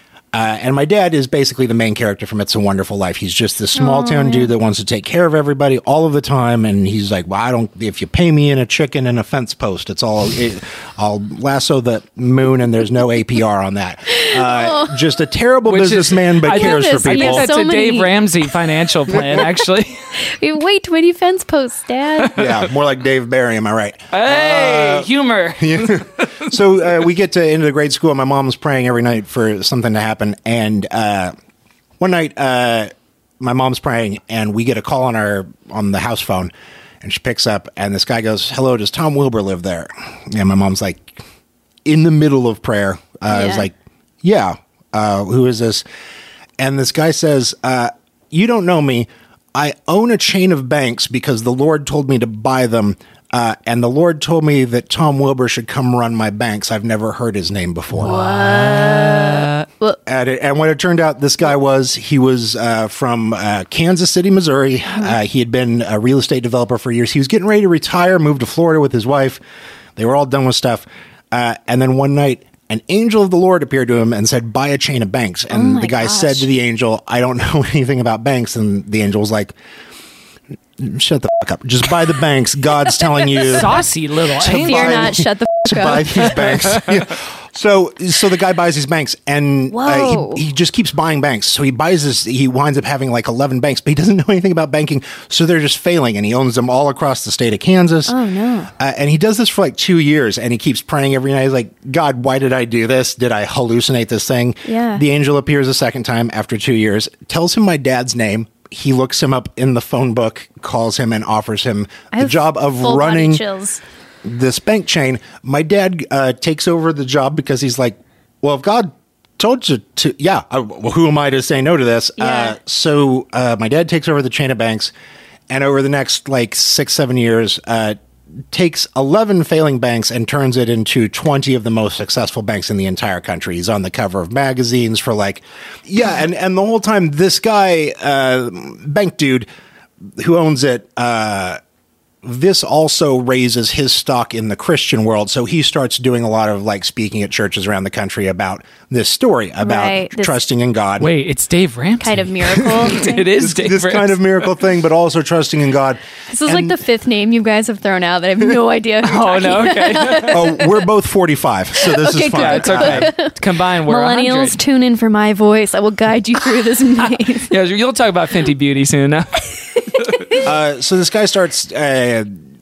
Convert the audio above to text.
Uh, and my dad is basically the main character from It's a Wonderful Life. He's just this small town dude that wants to take care of everybody all of the time. And he's like, well, I don't, if you pay me in a chicken and a fence post, it's all, it, I'll lasso the moon and there's no APR on that. Uh, Just a terrible Which is- businessman, I but think cares this- for I think people. I think There's that's so a Dave many- Ramsey financial plan, actually. We way too many fence posts, Dad. yeah, more like Dave Barry, am I right? hey, humor. so uh, we get to into the grade school. and My mom's praying every night for something to happen, and uh, one night uh, my mom's praying, and we get a call on our on the house phone, and she picks up, and this guy goes, "Hello, does Tom Wilbur live there?" And my mom's like, in the middle of prayer, uh, I was Yeah. like, "Yeah, uh, who is this?" And this guy says, uh, "You don't know me. I own a chain of banks because the Lord told me to buy them, uh, and the Lord told me that Tom Wilbur should come run my banks. I've never heard his name before." And, it, and what it turned out, this guy was he was uh, from uh, Kansas City, Missouri. Mm-hmm. Uh, he had been a real estate developer for years. He was getting ready to retire, moved to Florida with his wife. They were all done with stuff, uh, and then one night. An angel of the Lord appeared to him and said, "Buy a chain of banks." And Oh my the guy said gosh. to the angel, "I don't know anything about banks." And the angel was like, "Shut the fuck up! Just buy the banks. God's telling you." Saucy little angel. Fear Fine. not. Shut the to f- buy up. these banks. Yeah. So, so the guy buys these banks, and uh, Whoa. he, he just keeps buying banks. So he buys this. He winds up having like eleven banks, but he doesn't know anything about banking. So they're just failing, and he owns them all across the state of Kansas. Oh no! Uh, and he does this for like two years, and he keeps praying every night. He's like, God, why did I do this? Did I hallucinate this thing? Yeah. The angel appears a second time after two years, tells him my dad's name. He looks him up in the phone book, calls him, and offers him the have job of Full body running chills. this bank chain. My dad uh, takes over the job because he's like, well, if God told you to, yeah, I, well, who am I to say no to this? Yeah. Uh, so uh, my dad takes over the chain of banks, and over the next like six, seven years, uh, takes 11 failing banks and turns it into 20 of the most successful banks in the entire country. He's on the cover of magazines for like, yeah, and, and the whole time, this guy, uh, bank dude, who owns it, uh, this also raises his stock in the Christian world. So he starts doing a lot of like speaking at churches around the country about this story about Right, this- trusting in God. Wait, it's Dave Ramsey. Kind of miracle. It is Dave this Ramsey. kind of miracle thing, but also trusting in God. This is And- like the fifth name you guys have thrown out that I have no idea. Who Oh no! Okay, oh, we're both 45, so this Okay, is good, yeah, fine. it's okay. Combined, we're Millennials, 100. tune in for my voice. I will guide you through this maze. Yeah, you'll talk about Fenty Beauty soon enough. Uh, so this guy starts uh,